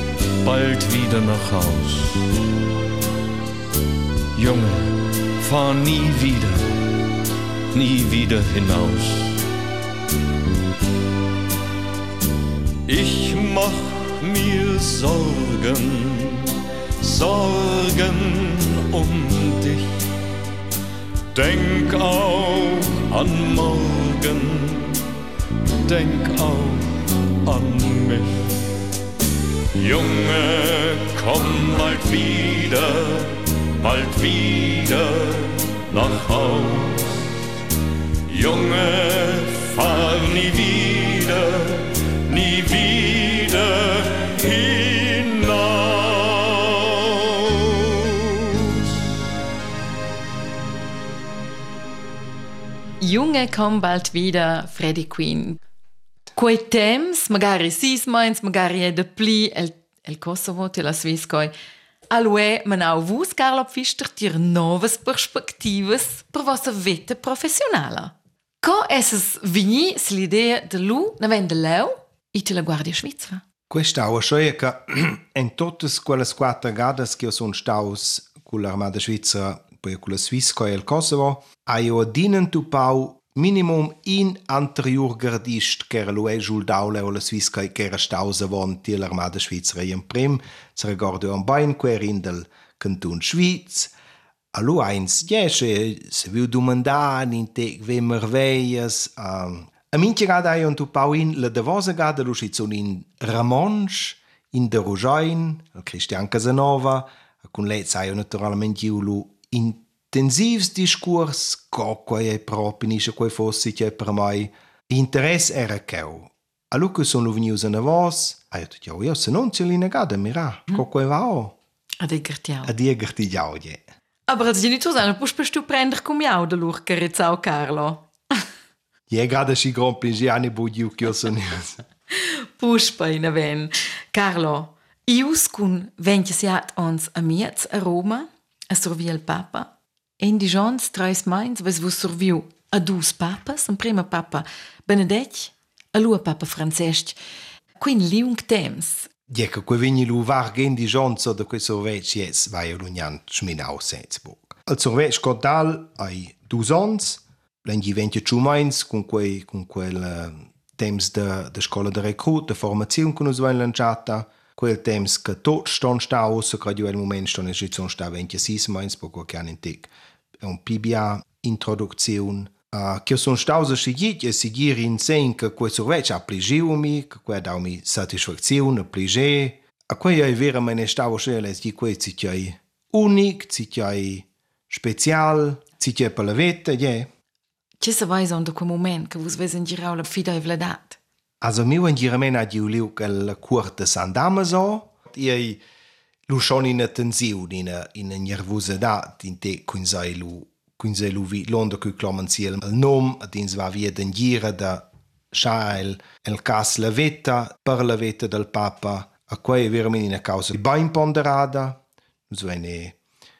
bald wieder nach Haus. Junge, fahr nie wieder, nie wieder hinaus. Ich mach mir Sorgen, Sorgen um dich. Denk auch an morgen, denk auch an mich. Junge, komm bald wieder, bald wieder nach Haus. Junge, fahr nie wieder, nie wieder hinaus. Junge komm bald wieder, Freddy Queen. Quei temps, magari sis meins, magari è de pli el, el Kosovo, te la Sviscoi. Alue, man au vus, Carlo Pfister, tir novas perspectivas per vossa vita professionala. Co esses vini l'idea de lu, na ven de leu, e te la Guardia Svizzera. Questa è cioè che in tutte quelle quattro gare che sono state con l'armata svizzera, poi con la Svizzera e il Kosovo, ho dinantu pau minimum in anterior gardist che era lui sul daule o la Svizzera che era stausa vonti l'armata svizzera in prim, si ricorda un bain querin del canton Schweiz, Allo eins, jesce, se viu domandar in te ve merveillas, um, a minche gada ai un tu pauin la davosa gada lu schizun in Ramonsch, in de Rojain, al Christian Casanova, con lei sai naturalmente giulu intensivs intensivsdiscurs co quei propinisce quei fossi che per mai interesse era cheu. A lu che sono venius in avos, a io tutto io se non ce li negade mira, mhm. co quei vao. A di gertiau. A di gertiau je. Aber als genitor sana pus pus tu prender cum iau de lur carezau Carlo. Je grada si grompi giani budiu che io sono. Puspa in aven. Carlo, ius cun ventiasiat ons amiets a Roma, a survi il Papa, indigens trais mains vos vos surviu a dus papas, un prima papa Benedec, a lua papa Francesc. Quin liung temps. Dieca que vini lu varg indigenza de quei sorvec yes vai l'unian schminau Salzburg. Al sorvec cordal ai dus ons, l'angi venti ciu mains con quei con quel uh, temps de, de scola de recrut, de formaziun che noi abbiamo lanciato, quel temps che tutti stanno stati, se credo il momento stanno in scienza, stanno 26 mesi, poco che hanno in tic în Biblia introducțiun că sunt stauze și gite seguir în sen că cu survece apligiumi, că cu dau mi satisfacțiune, plije, a cu ei vera mai ne stau și ele zic cu ei unic, ți special, ți te pălăvete, e. Ce să vai zonde cu moment că vă vezi în girau la fidoi vledat? Azo miu în giramena diuliu că la curte s-andamă zo, ei lu schon in tensione, in in nervosità, in te sai lu sai lu vi londo che cloman sia il nom, dins va via den gira da Schael, el cas la vetta per la vetta del Papa, a quei veramente una causa ben ponderata, nus vene